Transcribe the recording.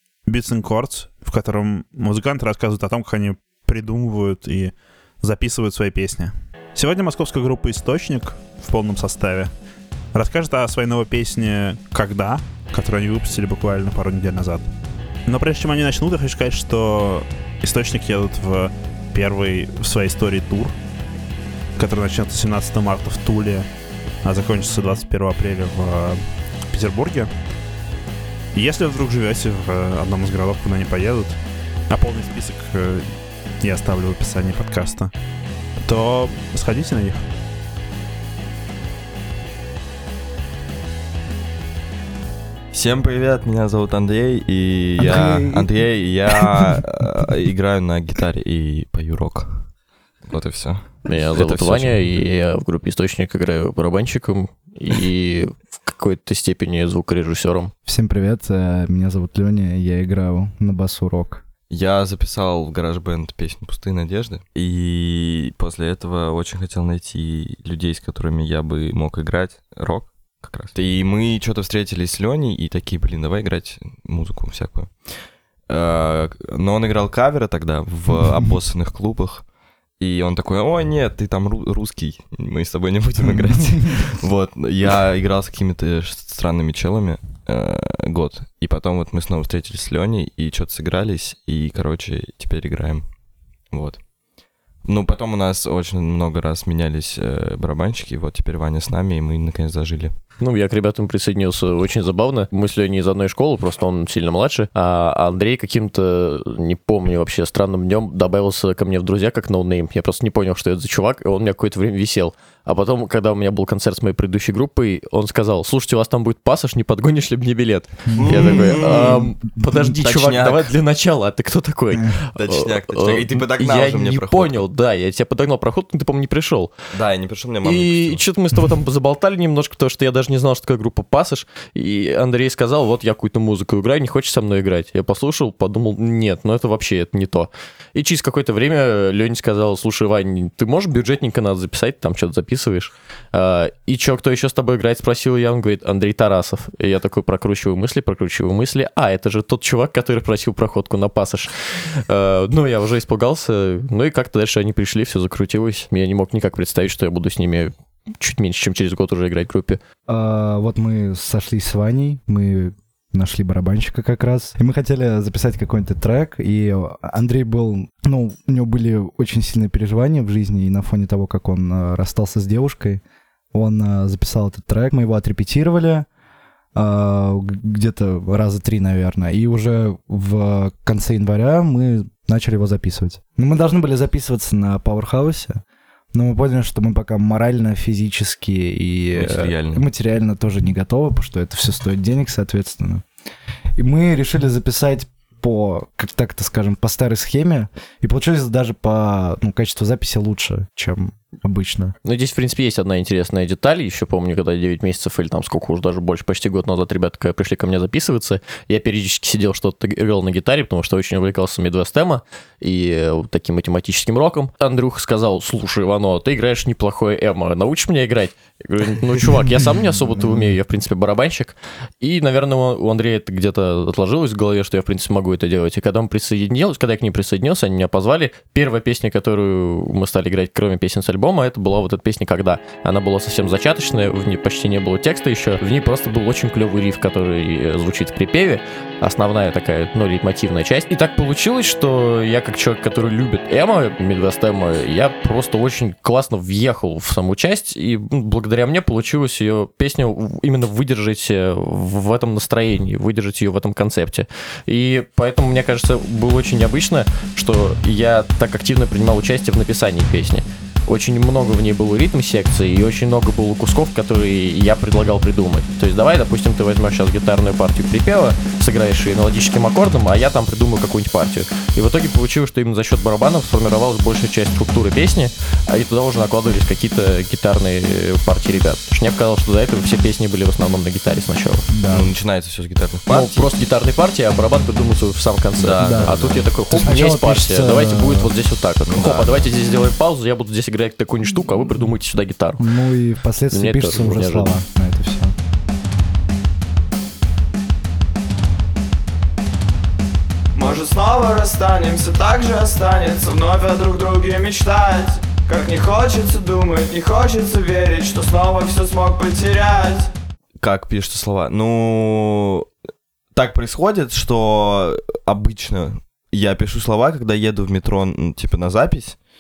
Beats and Chords, в котором музыканты рассказывают о том, как они придумывают и записывают свои песни. Сегодня московская группа «Источник» в полном составе расскажет о своей новой песне «Когда», которую они выпустили буквально пару недель назад. Но прежде чем они начнут, я хочу сказать, что «Источник» едут в первый в своей истории тур, который начнется 17 марта в Туле, а закончится 21 апреля в э, Петербурге. Если вы вдруг живете в э, одном из городов, куда они поедут, а полный список э, я оставлю в описании подкаста, то сходите на них. Всем привет, меня зовут Андрей, и Андрей. я Андрей, и я играю на гитаре и пою рок. Вот и все. Меня зовут Ваня, и я в группе «Источник» играю барабанщиком и в какой-то степени звукорежиссером. Всем привет, э, меня зовут Леня, я играю на басу рок. Я записал в гараж-бенд песню «Пустые надежды», и после этого очень хотел найти людей, с которыми я бы мог играть рок как раз. И мы что-то встретились с Леней и такие, блин, давай играть музыку всякую. Э, Но он играл каверы тогда в обоссанных клубах, и он такой, о, нет, ты там ру- русский, мы с тобой не будем играть. Вот, я играл с какими-то странными челами э, год, и потом вот мы снова встретились с Леней и что-то сыгрались, и, короче, теперь играем. Вот. Ну, потом у нас очень много раз менялись э, барабанщики, вот теперь Ваня с нами, и мы наконец зажили. Ну, я к ребятам присоединился очень забавно. Мы с Леней из одной школы, просто он сильно младше. А Андрей каким-то, не помню вообще, странным днем добавился ко мне в друзья как ноунейм. Я просто не понял, что это за чувак, и он у меня какое-то время висел. А потом, когда у меня был концерт с моей предыдущей группой, он сказал, слушайте, у вас там будет пассаж, не подгонишь ли мне билет? Я такой, «Ам, подожди, чувак, давай для начала, а ты кто такой? Точняк, Э, точняк. И ты подогнал я же мне не понял, да, я тебя подогнал проход, но ты, по-моему, не пришел. Да, я не пришел, мне мама И что-то мы с тобой там заболтали немножко, потому что я даже не знал, что такое группа Пассаж. И Андрей сказал, вот я какую-то музыку играю, не хочешь со мной играть? Я послушал, подумал, нет, ну это вообще это не то. И через какое-то время Леня сказал, слушай, Вань, ты можешь бюджетненько надо записать, там что-то записываешь? А, И чё, кто еще с тобой играет, спросил я, он говорит, Андрей Тарасов. И я такой прокручиваю мысли, прокручиваю мысли. А, это же тот чувак, который просил проходку на пассаж. А, Ну, я уже испугался. Ну и как-то дальше они пришли, все закрутилось. Я не мог никак представить, что я буду с ними чуть меньше, чем через год уже играть в группе. А, вот мы сошлись с Ваней, мы нашли барабанщика как раз, и мы хотели записать какой-то трек, и Андрей был, ну, у него были очень сильные переживания в жизни, и на фоне того, как он э, расстался с девушкой, он э, записал этот трек, мы его отрепетировали, а, где-то раза три, наверное, и уже в конце января мы начали его записывать. Ну, мы должны были записываться на Пауэрхаусе, но мы поняли, что мы пока морально, физически и э, Материально. материально тоже не готовы, потому что это все стоит денег, соответственно. И мы решили записать по, как так это скажем, по старой схеме, и получилось даже по ну, качеству записи лучше, чем обычно. Ну, здесь, в принципе, есть одна интересная деталь. Еще помню, когда 9 месяцев или там сколько уж даже больше, почти год назад ребята пришли ко мне записываться, я периодически сидел что-то играл на гитаре, потому что очень увлекался мидвестема и э, таким математическим роком. Андрюха сказал, слушай, Ивано, ты играешь неплохое эмо, научишь меня играть? Я говорю, ну, чувак, я сам не особо-то умею, я, в принципе, барабанщик. И, наверное, у Андрея это где-то отложилось в голове, что я, в принципе, могу это делать. И когда мы присоединились, когда я к ним присоединился, они меня позвали. Первая песня, которую мы стали играть, кроме песен с альбома, это была вот эта песня «Когда». Она была совсем зачаточная, в ней почти не было текста еще. В ней просто был очень клевый риф, который э, звучит в припеве. Основная такая, ну, лейтмотивная часть. И так получилось, что я, как человек, который любит эмо, мидвест эмо, я просто очень классно въехал в саму часть, и ну, благодаря мне получилось ее песню именно выдержать э, в этом настроении, выдержать ее в этом концепте. И поэтому, мне кажется, было очень необычно, что я так активно принимал участие в написании песни. Очень много в ней было ритм секции и очень много было кусков, которые я предлагал придумать. То есть давай, допустим, ты возьмешь сейчас гитарную партию припева, сыграешь ее мелодическим аккордом, а я там придумаю какую-нибудь партию. И в итоге получилось, что именно за счет барабанов сформировалась большая часть структуры песни, а и туда уже накладывались какие-то гитарные э, партии ребят. Потому что мне показалось, что до этого все песни были в основном на гитаре сначала. Да. Ну, начинается все с гитарных Ну, партий. просто гитарные партии, а барабан придумался в самом конце. Да, да, а тут я такой, хоп, у меня есть партия, пишется- давайте будет вот здесь вот так вот. Ну Хоп, да. а давайте здесь сделаем паузу, я буду здесь научились играть такую штуку, а вы придумаете сюда гитару. Ну и впоследствии Мне пишутся уже слова на это все. Может снова расстанемся, так же останется Вновь о друг друге мечтать Как не хочется думать, не хочется верить Что снова все смог потерять Как пишутся слова? Ну, так происходит, что обычно я пишу слова, когда еду в метро, типа, на запись,